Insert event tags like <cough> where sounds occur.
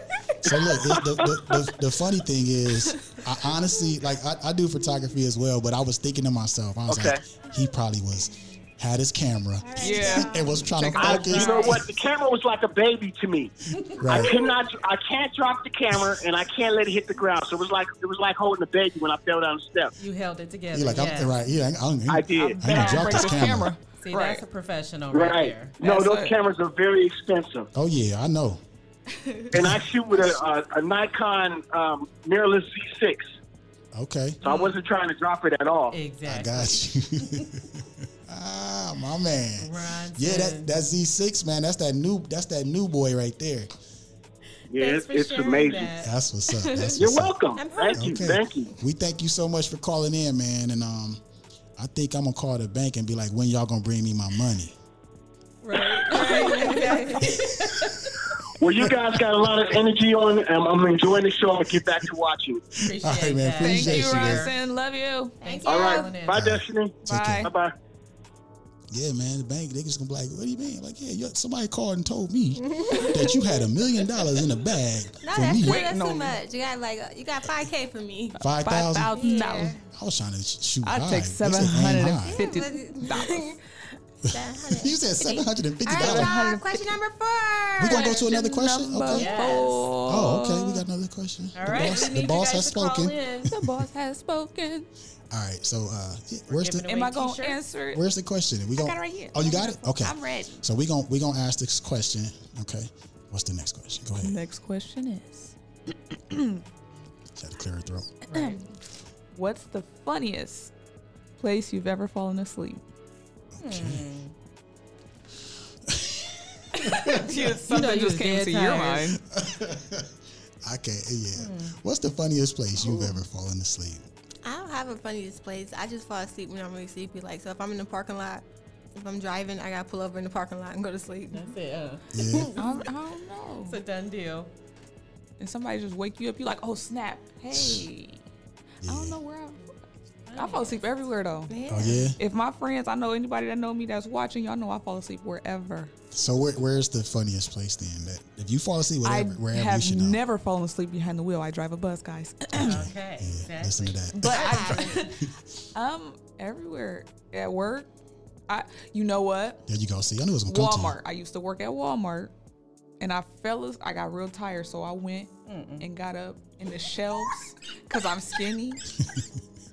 So look, it, the, the, the, the funny thing is, I honestly like I, I do photography as well, but I was thinking to myself, I was like, he probably was had his camera Yeah. <laughs> and was trying to I, focus. you know what? The camera was like a baby to me. I Right. cannot, I can't drop the camera, and I can't let it hit the ground. So it was like it was like holding a baby when I fell down the steps. You held it together. You're like, yes. I'm right. Yeah, I'm, I did. I'm gonna I'll drop break this this camera. camera. See, Right. that's a professional right, Right. there. No, That's those it. cameras are very expensive, Oh yeah, I know. and I shoot with a, a, a Nikon um, mirrorless Z6, Okay, Mm. so I wasn't trying to drop it at all. I Exactly. got you. <laughs> ah, my man. Ronson. Yeah, that that Z six man. That's that new. That's that new boy right there. Yeah, Thanks it's, for it's sharing amazing. that. <laughs> That's what's up. That's You're what's up. welcome. I'm Thank you. Okay. Thank you. We thank you so much for calling in, man. And um, I think I'm gonna call the bank and be like, when y'all gonna bring me my money? Right, right, exactly. Well, you guys got a lot of energy on. Um, I'm enjoying the show. I'm gonna get back to watching. Appreciate All right, man. that. Thank Appreciate you, you, girl. Ryson. Love you. Thank All you. right. Calling in. Bye, Destiny. Take Bye. care. Bye, bye. Yeah, man. The bank they just gonna be like, what do you mean? Like, yeah, you, somebody called and told me that you had a million dollars in a <laughs> bag No, for that's, me. Uh, too- that's Waiting too on me. much. You got like you got five k for me. Five Five thousand. thousand Yeah. dollars. I was trying to sh- shoot I high. take They said aim 750. high. But- $50. <laughs> <laughs> Seven hundred. You said seven hundred and fifty All right, dollars. y'all. Question number four. We gonna go to another question. Number Okay. Yes. four. Oh, okay. We got another question. All the right. boss, we need the boss you guys has to call spoken. All in. The boss has spoken. right. So, uh, yeah, where's giving the away- Am I Wait, gonna t-shirt? answer it? where's the question? We got gonna, it right here. Oh, you got it. Okay. I'm ready. So we gonna we gonna ask this question. Okay. What's the next question? Go ahead. Next question is She had to clear her throat. What's the funniest place you've ever fallen asleep? <laughs> You know you was dead tired. I can't. Yeah. Hmm. What's the funniest place you've ever fallen asleep? I don't have a funniest place. I just fall asleep when I'm really sleepy. Like so, if I'm in the parking lot, if I'm driving, I gotta pull over in the parking lot and go to sleep. That's it. Uh, <laughs> Yeah. I don't, I don't know. it's a done deal. And somebody just wake you up. You're like, oh snap! Hey, I don't know where I. I fall asleep everywhere though. Oh yeah. If my friends, I know anybody that know me that's watching, y'all know I fall asleep wherever. So where, where's the funniest place then? That if you fall asleep, whatever, I wherever you have should know. never fallen asleep behind the wheel. I drive a bus, guys. <clears throat> Okay. yeah, Listen to that. but I, um, everywhere at work, I you know what? <laughs> There you go. See, I knew it was gonna come Walmart. I used to work at Walmart, and I fell. as- I got real tired, so I went and got up in the shelves because I'm skinny, <laughs>